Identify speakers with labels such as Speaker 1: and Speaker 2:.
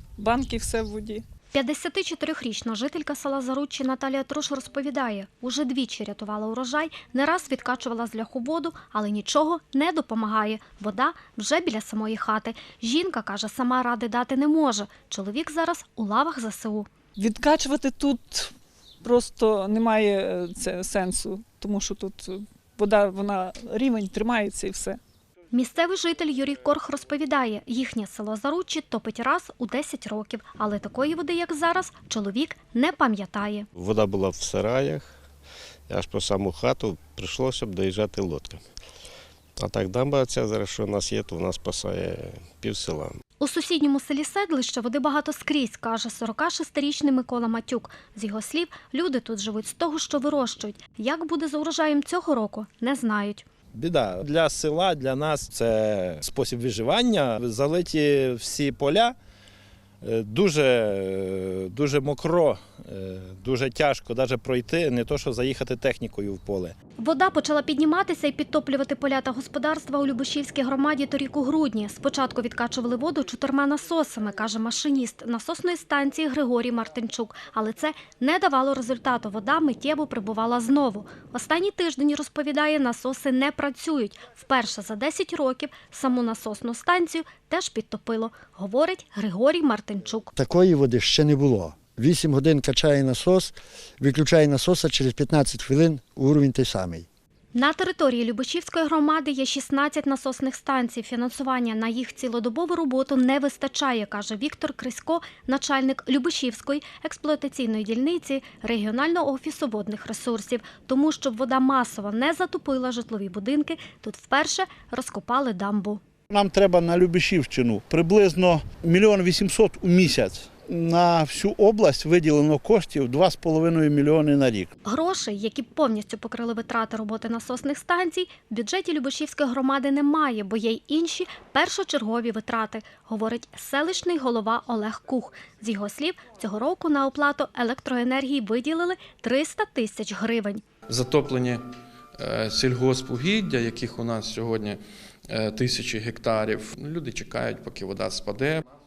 Speaker 1: банки все в воді.
Speaker 2: 54-річна жителька села Заруччі Наталія Труш розповідає, уже двічі рятувала урожай, не раз відкачувала з ляху воду, але нічого не допомагає. Вода вже біля самої хати. Жінка каже, сама ради дати не може. Чоловік зараз у лавах ЗСУ.
Speaker 1: Відкачувати тут просто немає е, сенсу, тому що тут е, вода, вона рівень тримається і все.
Speaker 2: Місцевий житель Юрій Корх розповідає, їхнє село Заруччі топить раз у 10 років, але такої води, як зараз, чоловік не пам'ятає.
Speaker 3: Вода була в сараях, аж по саму хату прийшлося б доїжджати лодками. А так дамба ця зараз, що у нас є, то вона спасає пів села.
Speaker 2: У сусідньому селі Седлище води багато скрізь, каже 46-річний Микола Матюк. З його слів, люди тут живуть з того, що вирощують. Як буде з урожаєм цього року, не знають.
Speaker 4: Біда для села, для нас це спосіб виживання. Залиті всі поля. Е, Дуже, е, дуже мокро, е, дуже тяжко навіть пройти, не то що заїхати технікою в поле.
Speaker 2: Вода почала підніматися і підтоплювати поля та господарства у Любишівській громаді торік у грудні. Спочатку відкачували воду чотирма насосами, каже машиніст насосної станції Григорій Мартинчук. Але це не давало результату. Вода миттєво прибувала знову. Останній тиждень, розповідає, насоси не працюють. Вперше за 10 років саму насосну станцію теж підтопило, говорить Григорій Мартинчук.
Speaker 5: Такої води ще не було. 8 годин качає насос, виключає насоса через 15 хвилин уровень той самий.
Speaker 2: На території Любишівської громади є 16 насосних станцій. Фінансування на їх цілодобову роботу не вистачає, каже Віктор Крисько, начальник Любишівської експлуатаційної дільниці регіонального офісу водних ресурсів. Тому, щоб вода масово не затопила житлові будинки, тут вперше розкопали дамбу.
Speaker 6: Нам треба на Любешівщину приблизно мільйон вісімсот у місяць. На всю область виділено коштів 2,5 мільйони на рік.
Speaker 2: Грошей, які б повністю покрили витрати роботи насосних станцій, в бюджеті Любишівської громади немає, бо є й інші першочергові витрати, говорить селищний голова Олег Кух. З його слів, цього року на оплату електроенергії виділили 300 тисяч гривень.
Speaker 7: затоплені е, сільгоспугіддя, яких у нас сьогодні е, тисячі гектарів. Люди чекають, поки вода спаде.